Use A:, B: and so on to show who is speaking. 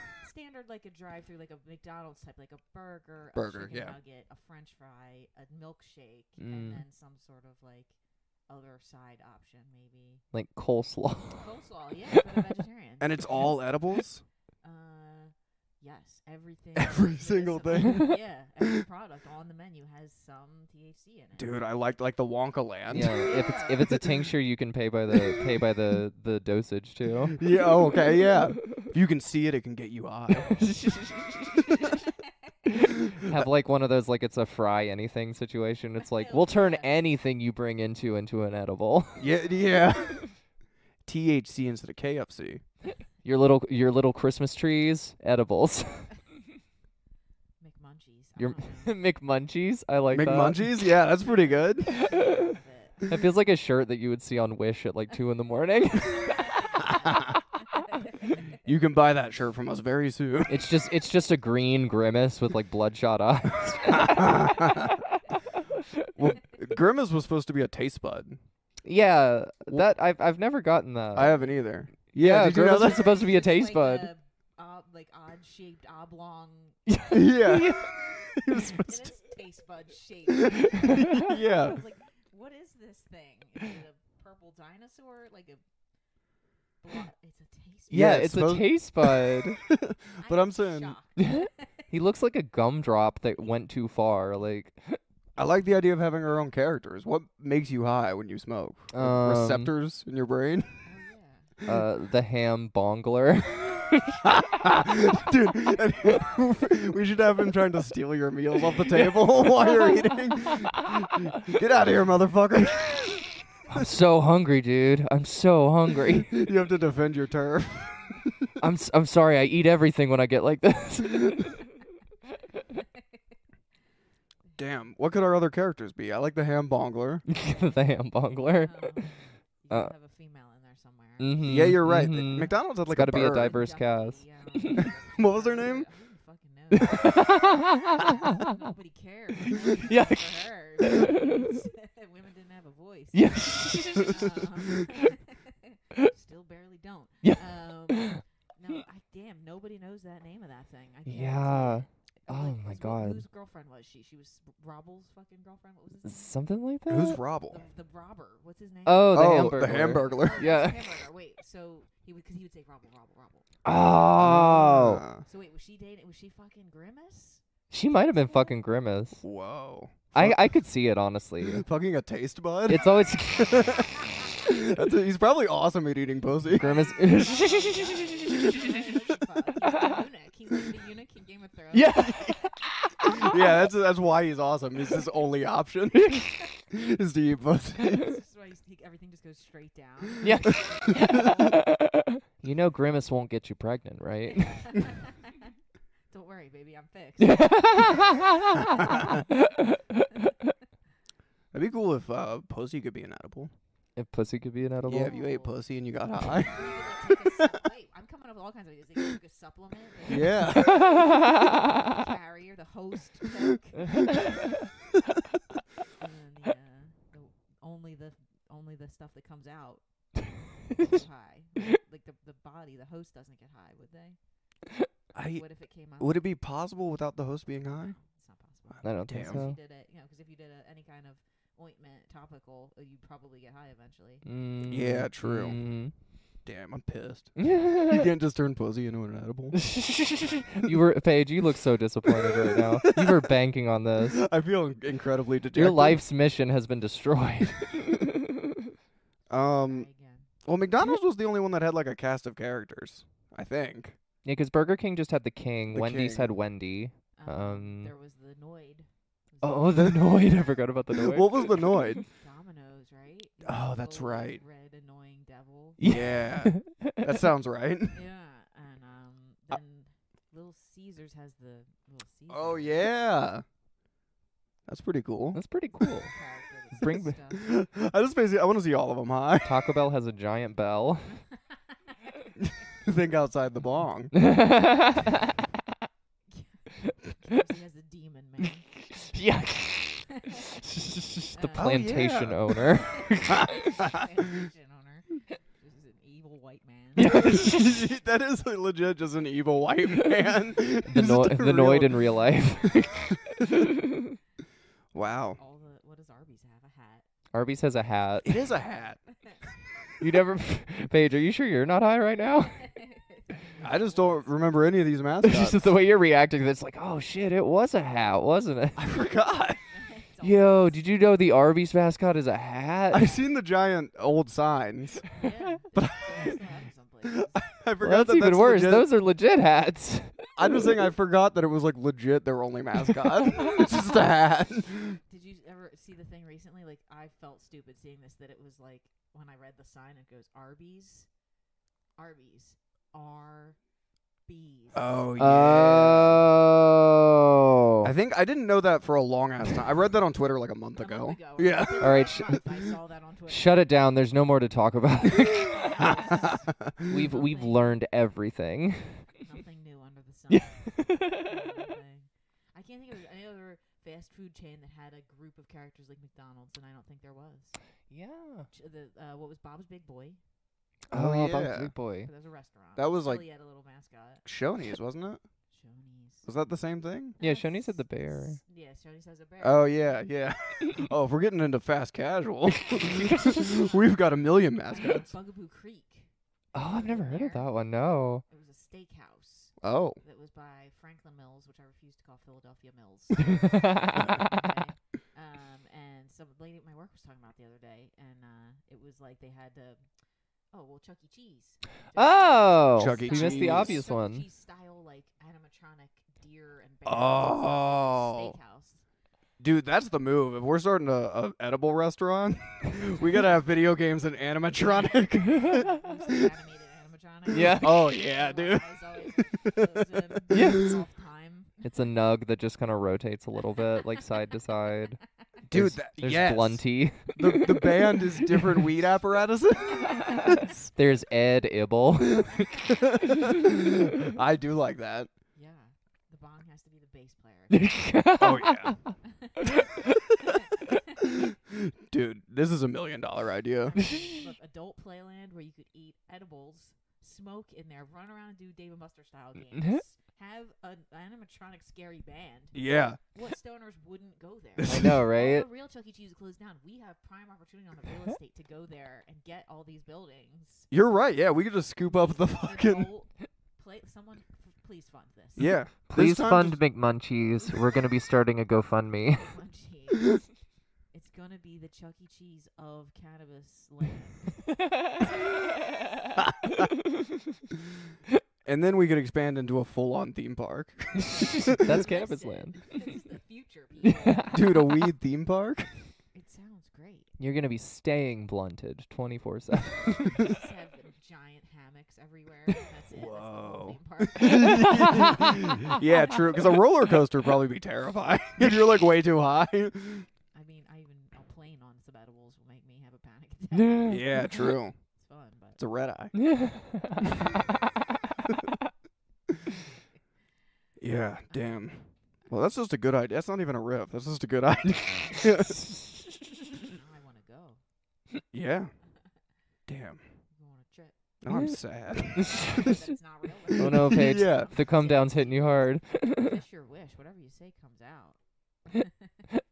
A: standard like a drive through like a McDonald's type, like a burger,
B: Burger,
A: a chicken
B: yeah.
A: nugget, a French fry, a milkshake,
C: Mm.
A: and then some sort of like other side option, maybe
C: Like coleslaw.
A: coleslaw. Yeah, for the vegetarian.
B: And it's all edibles.
A: uh, yes, everything.
B: Every
A: with
B: single
A: some-
B: thing.
A: yeah, every product on the menu has some THC in it.
B: Dude, I liked like the Wonka Land.
C: Yeah, if it's if it's a tincture, you can pay by the pay by the the dosage too.
B: Yeah, oh, okay, yeah. If you can see it, it can get you high.
C: Have like one of those like it's a fry anything situation. It's like we'll turn
A: Yeah.
C: anything you bring into into an edible.
B: yeah, yeah. THC instead of KFC.
C: Your little your little Christmas trees, edibles.
A: McMunchies. I
C: Your
A: don't know.
C: McMunchies, I like uh,
B: Make
C: that.
B: munchies? Yeah, that's pretty good.
A: Love it.
C: That feels like a shirt that you would see on Wish at like two in the morning.
B: you can buy that shirt from us very soon.
C: it's just it's just a green grimace with like bloodshot eyes.
B: Well, Grimace was supposed to be a taste bud.
C: yeah, that I've I've never gotten that.
B: I haven't either.
C: Uh, yeah,
B: did you know
C: grimace was
B: that?
C: supposed to be a
A: Just
C: taste
A: like
C: bud.
A: a ob- like odd shaped oblong.
B: yeah. He was
A: It
B: supposed
A: is taste bud shaped.
B: to-
A: I
B: yeah.
A: was like, what is this thing? Is it a purple dinosaur? Like a. Blo- it's a taste bud.
C: Yeah,
B: it's
C: it's
B: supposed-
C: a taste bud.
B: but I'm
A: I am
B: saying-
A: shocked. Oh,
C: he looks like a gumdrop that went too far. Like,
B: I like the idea of having our own characters. What makes you high when you smoke? Like,
C: Um,
B: Receptors in your brain?
A: Oh, yeah.
C: uh, the ham bongler.
B: Dude, and- we should have him trying to steal your meals off the table while you're eating. Get out of here, motherfucker.
C: I'm so hungry, dude. I'm so hungry.
B: you have to defend your turf.
C: I'm s- I'm sorry. I eat everything when I get like this.
B: Damn. What could our other characters be? I like the ham bongler.
C: the ham
A: Oh,
C: bongler.
A: you
C: Uh,
A: gotta have a female in there somewhere.
C: Mhm,
B: Yeah, you're right.
C: mhm.
B: McDonald's had like
C: gotta
B: a
C: be a
B: bird.
C: diver- diverse
A: Definitely, yeah.
B: What was her
A: Who-
B: name?
A: who fucking
C: mm-hmm.
A: knows? Nobody cared.
C: Yeah.
A: For her. Women didn't have a voice.
C: Yeah.
A: Um, still barely don't.
C: Yeah.
A: Um, no, I damn nobody knows that name of that thing. I can't
C: Yeah.
A: I'm
C: Oh
A: like,
C: my
A: whose-
C: God.
A: Whose girlfriend was she? She was Robble's fucking girlfriend. What was his
C: Something like that.
B: Who's
A: name?
B: Robble?
A: The, the robber. What's his name?
C: Oh, the
B: oh, the
C: hamburger.
B: hamburglar.
A: yes,
C: Yeah.
A: Hamburger. Wait. So he would because he would say Robble, Robble, Robble.
C: Oh,
B: Ah,
A: So wait, was she dating? Was she fucking Grimace?
C: she might have been fucking grimace.
B: Whoa.
C: I I could see it honestly.
B: Fucking a taste bud.
C: It's always
B: That's a- he's probably awesome at eating pussy.
C: grimace.
A: He's like the eunuch in Game of Thrones.
C: yeah.
B: yeah, that's that's why he's awesome. It's his only option is to eat pussy.
A: That's just why he's- he- everything just goes straight down.
C: Yeah. you know grimace won't get you pregnant, right?
A: Don't worry, baby, I'm fixed.
B: That'd be cool if uh, pussy could be an edible.
C: if pussy could be an edible.
B: Yeah, if you ate pussy and you got high.
A: Or you could, like, take a sup- Wait, I'm coming up with all kinds of ideas. They could take a supplement. They could
B: yeah.
A: take the carrier, the host, coke, and the, uh, the only the only the stuff that comes out gets high. Like the the body, the host doesn't get high, would they?
B: I,
A: what if it came out?
B: would it be possible without the host being high?
A: It's not possible.
C: I don't think
B: Damn.
C: so.
A: Unless you did it, you know, 'cause if you did a, any kind of ointment, topical, uh, you'd probably get high eventually.
C: Mm,
B: Yeah, true.
C: mm.
B: Damn, I'm pissed. You
C: you
B: can't just turn pussy into an edible.
C: were Paige. Mm-hmm. You look so disappointed right now. You were banking on this.
B: I feel in- incredibly dejected.
C: Your life's mission has been destroyed.
B: Um.
A: Try again.
B: Well, McDonald's was the only one that had like a cast of characters. I think.
C: yeah, because Burger King just had the King.
B: The
C: Wendy's
B: King.
C: had Wendy.
A: Um,
C: Um,
A: there was the Noid. Was
C: Oh, the Noid. I forgot about the Noid.
B: What was the Noid?
A: Dominoes, right?
B: Oh, that's
A: Little
B: right.
A: Red annoying devil.
B: Yeah. that sounds right.
A: yeah, and um,
C: Uh,
A: then Little Caesars has the Little Caesar.
B: Oh yeah. That's pretty cool.
C: That's pretty cool.
A: character that
C: Bring
A: says
C: back-
A: stuff.
B: I just basically I want to see all of them high.
C: Taco Bell has a giant bell.
B: Think outside the bong.
A: KFC has the demon man.
C: yeah.
A: Oh,
C: the
B: Oh,
A: yeah.
C: plantation owner.
A: Plantation owner. This is an evil white man.
B: that is legit just an evil white man.
C: The, no- the Noid in real life.
B: Wow.
A: All the what does Arby's have? A hat.
C: Arby's has a hat.
B: It is a hat.
C: You never, Paige. Are you sure you're not high right now?
B: I just don't remember any of these
C: It's
B: mascots.
C: just the way you're reacting. That's like, oh shit, it was a hat, wasn't it?
B: I forgot.
A: It's all-
C: Yo, did you know the Arby's mascot is a hat?
B: I've seen the giant old signs.
A: Yeah. They still have them someplace.
B: I forgot
C: Well, that's
B: that
C: even worse.
B: legit.
C: Those are legit hats.
B: I'm just saying I forgot that it was like legit their only mascot. it's just a hat.
A: Did you ever see the thing recently? Like I felt stupid seeing this. That it was like when I read the sign, it goes Arby's, Arby's, R, B's.
B: Oh
C: Uh, Oh.
B: I think I didn't know that for a long ass time. I read that on Twitter like a month
A: A
B: ago.
A: month ago or
B: yeah.
A: something.
C: All right,
A: Last
C: sh-
A: month I saw that on Twitter.
C: Shut it down. There's no more to talk about.
A: Nothing-
C: we've we've learned everything.
A: nothing new under the sun.
C: Yeah.
A: Nothing. I can't think of any other fast food chain that had a group of characters like McDonald's, and I don't think there was.
C: yeah.
A: Ch- The uh, what was Bob's Big Boy?
B: Oh,
C: Oh, Bob's
B: yeah.
C: Big Boy.
A: That was a restaurant.
B: That was, like-
A: Philly had a little mascot.
B: Shoney's, wasn't it?
A: Shoney's.
B: Was that the same thing?
C: Yeah,
A: Uh,
C: Shoney's had the bear.
A: s- Yeah, Shoney's has a bear.
B: Oh yeah, yeah. Oh, if we're getting into fast casual, we've got a million
A: I had
B: mascots.
A: Bugaboo Creek.
C: Oh, I've never heard of that one. No.
A: It was a steakhouse
B: Oh,
A: that was by Franklin Mills, which I refuse to call Philadelphia Mills. Okay. um, and some lady at my work was talking about the other day, and uh, it was like they had the oh well Chuck E. Cheese. Chuck E. Cheese
C: Oh,
B: Chuck E.
C: we missed
B: Cheese.
C: the obvious
A: Chuck E.
C: one.
A: Cheese style like animatronic deer and bear.
B: Oh.
A: Steakhouse.
B: dude, that's the move. If we're starting a, a edible restaurant, we gotta have video games and animatronic.
A: It was like animated animatronic.
C: Yeah.
B: oh yeah,
A: Little
B: dude.
A: eyes always frozen,
B: Yes.
A: off time.
C: It's a nug that just kind of rotates a little bit, like side to side.
B: Dude,
C: There's-
B: that,
C: There's
B: yes.
C: Blunty.
B: The, the band is different weed apparatuses.
C: There's Ed Ibble.
B: I do like that.
A: Yeah. The bong has to be the bass player.
B: Oh yeah. Dude, this is a million dollar idea.
A: Look, adult playland where you could eat edibles, smoke in there, run around and do Dave and Buster style
C: Mm-hmm.
A: games. Have an animatronic scary band.
B: Yeah.
A: What stoners wouldn't go there?
C: I know,
A: All
C: right?
A: the real Chuck E. Cheese is closed down. We have prime opportunity on the real estate to go there and get all these buildings.
B: You're right. Yeah, we could just scoop up the fucking
A: Adult play someone, f- please fund this.
B: Yeah. This
C: Please
B: time
C: fund
B: just-
C: McMunchies. We're gonna be starting a GoFundMe.
A: Munchies. it's gonna be the Chuck E. Cheese of cannabis land.
B: and then we could expand into a full on theme park.
C: That's
A: Cannabis
C: Campus Land.
A: This is the future. People.
B: Dude, a weed theme park?
A: it sounds great.
C: You're gonna be staying blunted 24 seven.
A: Just have giant hammocks everywhere. and That's it.
B: Whoa.
A: That's the whole theme park.
B: yeah, true. Because a roller coaster would probably be terrifying if you're like way too high.
A: I mean, I even a plane on some edibles will make me have a panic attack.
B: Yeah, true.
A: it's fun, but
B: It's a red eye. Yeah, damn. Well, that's just a good idea. That's not even a riff. That's just a good idea.
A: now I want to go.
B: yeah. Damn.
A: I want a trip.
B: Now
C: Mm.
B: I'm sad.
A: That's not real.
C: oh no, Paige.
B: Yeah.
C: The come down's hitting you hard.
A: Wish your wish. Whatever you say comes out.